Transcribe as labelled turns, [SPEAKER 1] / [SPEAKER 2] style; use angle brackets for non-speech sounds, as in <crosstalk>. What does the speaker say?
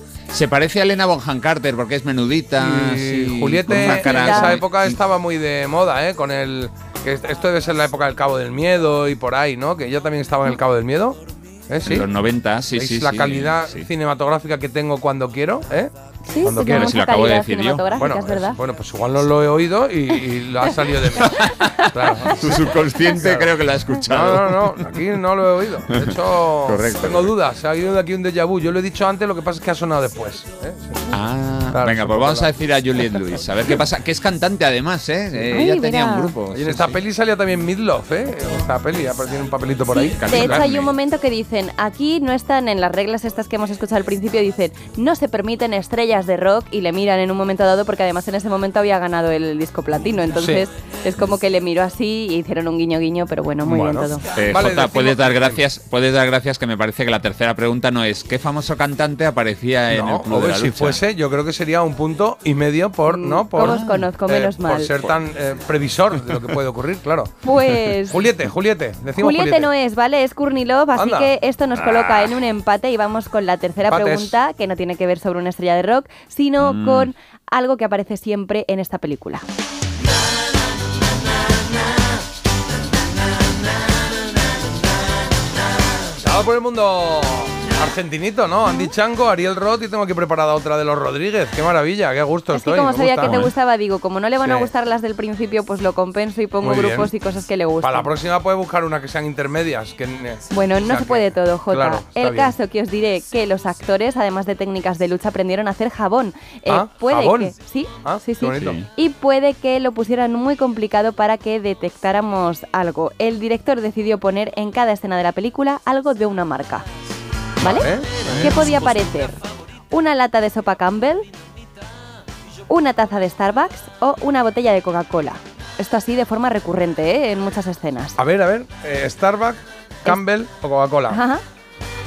[SPEAKER 1] Se parece a Elena Bonham Carter porque es menudita.
[SPEAKER 2] y
[SPEAKER 1] Ah, sí, con
[SPEAKER 2] Juliette
[SPEAKER 1] una
[SPEAKER 2] en
[SPEAKER 1] cara
[SPEAKER 2] esa
[SPEAKER 1] muy-
[SPEAKER 2] época estaba muy de moda, ¿eh? Con el. que est- esto debe ser la época del Cabo del Miedo y por ahí, ¿no? Que ella también estaba en el Cabo del Miedo. ¿Eh? Sí.
[SPEAKER 1] En los 90, sí,
[SPEAKER 2] ¿Veis
[SPEAKER 1] sí.
[SPEAKER 2] la
[SPEAKER 1] sí,
[SPEAKER 2] calidad
[SPEAKER 1] sí.
[SPEAKER 2] cinematográfica que tengo cuando quiero? ¿eh?
[SPEAKER 3] Sí,
[SPEAKER 2] Cuando
[SPEAKER 3] sí, tenemos
[SPEAKER 2] quieras,
[SPEAKER 1] si lo
[SPEAKER 3] esa
[SPEAKER 1] acabo de
[SPEAKER 3] calidad
[SPEAKER 1] decir yo.
[SPEAKER 3] cinematográfica,
[SPEAKER 2] Bueno,
[SPEAKER 3] es verdad.
[SPEAKER 2] es- bueno, pues igual no lo he oído y, y lo ha salido
[SPEAKER 1] <laughs>
[SPEAKER 2] de mí. Claro.
[SPEAKER 1] Tu subconsciente
[SPEAKER 2] Claro.
[SPEAKER 1] creo que la ha
[SPEAKER 2] No,
[SPEAKER 1] escuchado.
[SPEAKER 2] no, no, aquí no lo he oído. De <laughs> hecho,
[SPEAKER 1] Correcto,
[SPEAKER 2] tengo
[SPEAKER 1] correcto.
[SPEAKER 2] dudas. Ha habido aquí un déjà vu. Yo lo he dicho antes, lo que pasa es que ha sonado después. ¿eh? Sí.
[SPEAKER 1] Ah,
[SPEAKER 2] Claro,
[SPEAKER 1] venga,
[SPEAKER 2] es
[SPEAKER 1] pues
[SPEAKER 2] un
[SPEAKER 1] vamos
[SPEAKER 2] poco
[SPEAKER 1] a decir a Juliette Lewis. A ver qué pasa. Que es cantante además, ¿eh? Eh,
[SPEAKER 3] Ay,
[SPEAKER 1] ella tenía
[SPEAKER 3] mira.
[SPEAKER 1] un grupo.
[SPEAKER 2] Y Pues en
[SPEAKER 1] sí,
[SPEAKER 2] esta
[SPEAKER 1] sí.
[SPEAKER 2] peli salía también Midlove, ¿eh? En esta peli, ha aparecido un papelito por ahí.
[SPEAKER 3] Sí,
[SPEAKER 1] Casi
[SPEAKER 3] de hecho hay
[SPEAKER 1] Blarney.
[SPEAKER 3] un momento que dicen, aquí no están en las reglas estas que hemos escuchado al principio, dicen, no se permiten estrellas de rock y le miran en un momento dado porque además en ese momento había ganado el disco platino, entonces es como que le miró así y hicieron un guiño guiño, pero bueno, muy
[SPEAKER 2] Bueno.
[SPEAKER 3] bien todo.
[SPEAKER 1] Eh,
[SPEAKER 2] Vale,
[SPEAKER 1] Jota,
[SPEAKER 2] decimos-
[SPEAKER 1] puedes dar gracias, puedes dar gracias que me parece que la tercera pregunta no es ¿qué famoso cantante aparecía en
[SPEAKER 2] No,
[SPEAKER 1] el club
[SPEAKER 2] hombre,
[SPEAKER 1] de la
[SPEAKER 2] si
[SPEAKER 1] lucha?
[SPEAKER 2] fuese, yo creo que sería un punto y medio por,
[SPEAKER 3] Mm,
[SPEAKER 2] ¿no? Por, eh,
[SPEAKER 3] ¿cómo os conozco? Menos
[SPEAKER 2] Por
[SPEAKER 3] mal.
[SPEAKER 2] ser tan eh, previsor de lo que puede ocurrir,
[SPEAKER 3] <laughs>
[SPEAKER 2] claro. <laughs>
[SPEAKER 3] Pues...
[SPEAKER 2] Juliete, Juliete, decimos
[SPEAKER 3] Juliette no es, ¿vale? Es Kurnilov, así
[SPEAKER 2] Anda. Ah.
[SPEAKER 3] que esto nos coloca en un empate y vamos con la tercera
[SPEAKER 2] Empates. Mm.
[SPEAKER 3] pregunta, que no tiene que ver sobre una estrella de rock, sino con algo que aparece siempre en esta película.
[SPEAKER 2] Estaba por el mundo argentinito, ¿no? Andy Chango, Ariel Roth y tengo aquí preparada otra de los Rodríguez. Qué maravilla, qué gusto
[SPEAKER 3] Es que
[SPEAKER 2] estoy.
[SPEAKER 3] como
[SPEAKER 2] me
[SPEAKER 3] sabía
[SPEAKER 2] gusta.
[SPEAKER 3] que te gustaba, digo, como no le van a
[SPEAKER 2] Sí.
[SPEAKER 3] gustar las del principio, pues lo compenso y pongo
[SPEAKER 2] Muy bien.
[SPEAKER 3] grupos y cosas que le gustan.
[SPEAKER 2] Para la próxima puedes buscar una que sean intermedias. Que, eh,
[SPEAKER 3] Bueno,
[SPEAKER 2] o sea
[SPEAKER 3] no se
[SPEAKER 2] que-
[SPEAKER 3] puede todo, Jota.
[SPEAKER 2] Claro, está
[SPEAKER 3] el
[SPEAKER 2] bien.
[SPEAKER 3] caso que os diré que los actores, además de técnicas de lucha, aprendieron a hacer jabón. Eh,
[SPEAKER 2] Ah,
[SPEAKER 3] puede
[SPEAKER 2] jabón.
[SPEAKER 3] que sí,
[SPEAKER 2] Ah,
[SPEAKER 3] sí,
[SPEAKER 2] qué
[SPEAKER 3] sí.
[SPEAKER 2] bonito.
[SPEAKER 1] Sí.
[SPEAKER 3] Y puede que lo pusieran muy complicado para que detectáramos algo. El director decidió poner en cada escena de la película algo de una marca. ¿Vale?
[SPEAKER 2] Vale,
[SPEAKER 3] ¿Qué podía parecer? ¿Una lata de sopa Campbell? ¿Una taza de Starbucks? ¿O una botella de Coca-Cola? Esto así de forma recurrente, ¿eh? En muchas escenas.
[SPEAKER 2] A ver, a ver. eh, Starbucks, Campbell o Coca-Cola.
[SPEAKER 3] Ajá.